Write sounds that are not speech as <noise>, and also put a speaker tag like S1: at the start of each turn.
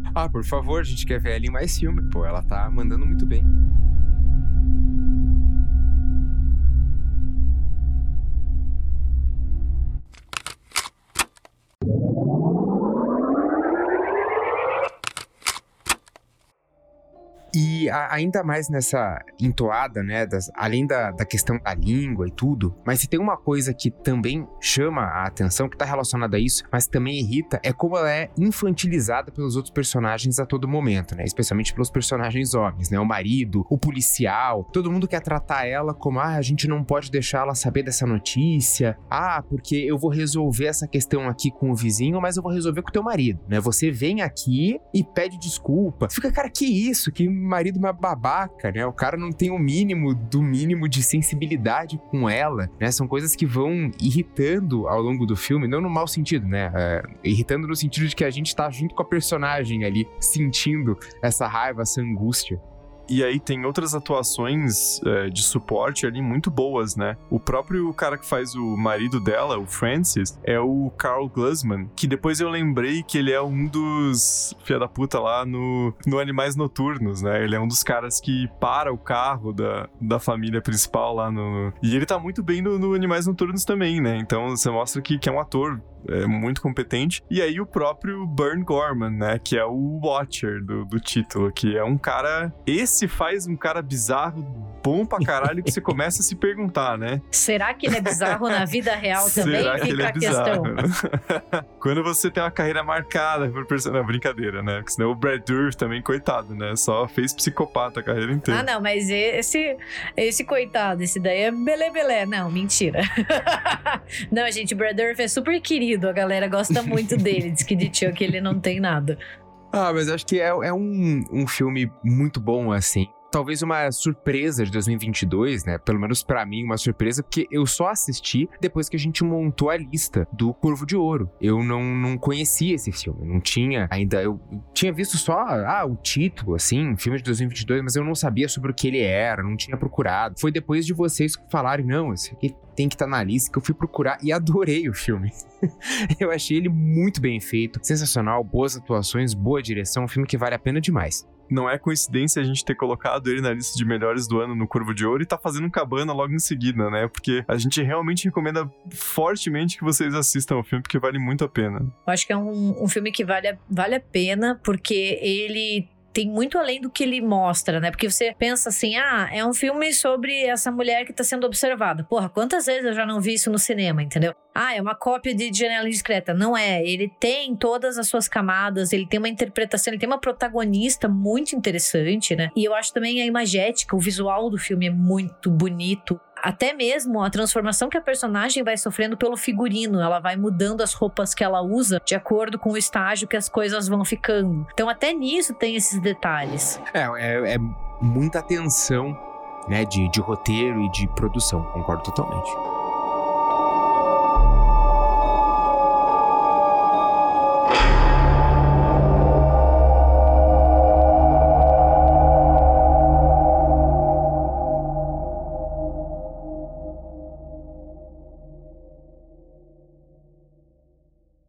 S1: Ah, por favor, a gente quer ver ela em mais filme, pô. Ela tá mandando muito bem. E a, ainda mais nessa entoada, né, das, além da, da questão da língua e tudo, mas se tem uma coisa que também chama a atenção, que tá relacionada a isso, mas também irrita, é como ela é infantilizada pelos outros personagens a todo momento, né, especialmente pelos personagens homens, né, o marido, o policial, todo mundo quer tratar ela como, ah, a gente não pode deixar ela saber dessa notícia, ah, porque eu vou resolver essa questão aqui com o vizinho, mas eu vou resolver com o teu marido, né, você vem aqui e pede desculpa, fica, cara, que isso, que marido uma babaca, né? O cara não tem o mínimo do mínimo de sensibilidade com ela, né? São coisas que vão irritando ao longo do filme, não no mau sentido, né? É, irritando no sentido de que a gente tá junto com a personagem ali, sentindo essa raiva, essa angústia.
S2: E aí tem outras atuações é, de suporte ali muito boas, né? O próprio cara que faz o marido dela, o Francis, é o Carl Glusman, que depois eu lembrei que ele é um dos filha da puta lá no, no Animais Noturnos, né? Ele é um dos caras que para o carro da, da família principal lá no... E ele tá muito bem no, no Animais Noturnos também, né? Então você mostra que, que é um ator é muito competente. E aí o próprio Burn Gorman, né? Que é o Watcher do, do título, que é um cara. Esse faz um cara bizarro, bom pra caralho, que você começa a se perguntar, né? <laughs>
S3: Será que ele é bizarro na vida real também?
S2: Será que ele é bizarro? <laughs> Quando você tem uma carreira marcada por personagem. Brincadeira, né? Porque senão o Brad Dourif também, coitado, né? Só fez psicopata a carreira inteira.
S3: Ah, não, mas esse, esse coitado, esse daí é belé belé. Não, mentira. <laughs> não, gente, o Brad Dourif é super querido querido, a galera gosta muito <laughs> dele. Diz que de Chuck ele não tem nada.
S1: Ah, mas acho que é, é um, um filme muito bom, assim talvez uma surpresa de 2022, né? Pelo menos para mim, uma surpresa, porque eu só assisti depois que a gente montou a lista do Corvo de Ouro. Eu não, não conhecia esse filme, não tinha ainda. Eu tinha visto só ah, o título, assim, filme de 2022, mas eu não sabia sobre o que ele era, não tinha procurado. Foi depois de vocês falarem, não, esse aqui tem que estar tá na lista, que eu fui procurar e adorei o filme. <laughs> eu achei ele muito bem feito, sensacional, boas atuações, boa direção, um filme que vale a pena demais
S2: não é coincidência a gente ter colocado ele na lista de melhores do ano no Curvo de Ouro e tá fazendo um cabana logo em seguida, né? Porque a gente realmente recomenda fortemente que vocês assistam o filme, porque vale muito a pena.
S3: Eu acho que é um, um filme que vale, vale a pena, porque ele tem muito além do que ele mostra, né? Porque você pensa assim, ah, é um filme sobre essa mulher que tá sendo observada. Porra, quantas vezes eu já não vi isso no cinema, entendeu? Ah, é uma cópia de Janela Discreta. Não é. Ele tem todas as suas camadas, ele tem uma interpretação, ele tem uma protagonista muito interessante, né? E eu acho também a imagética, o visual do filme é muito bonito até mesmo a transformação que a personagem vai sofrendo pelo figurino. Ela vai mudando as roupas que ela usa de acordo com o estágio que as coisas vão ficando. Então, até nisso tem esses detalhes.
S1: É, é, é muita atenção né, de, de roteiro e de produção, concordo totalmente.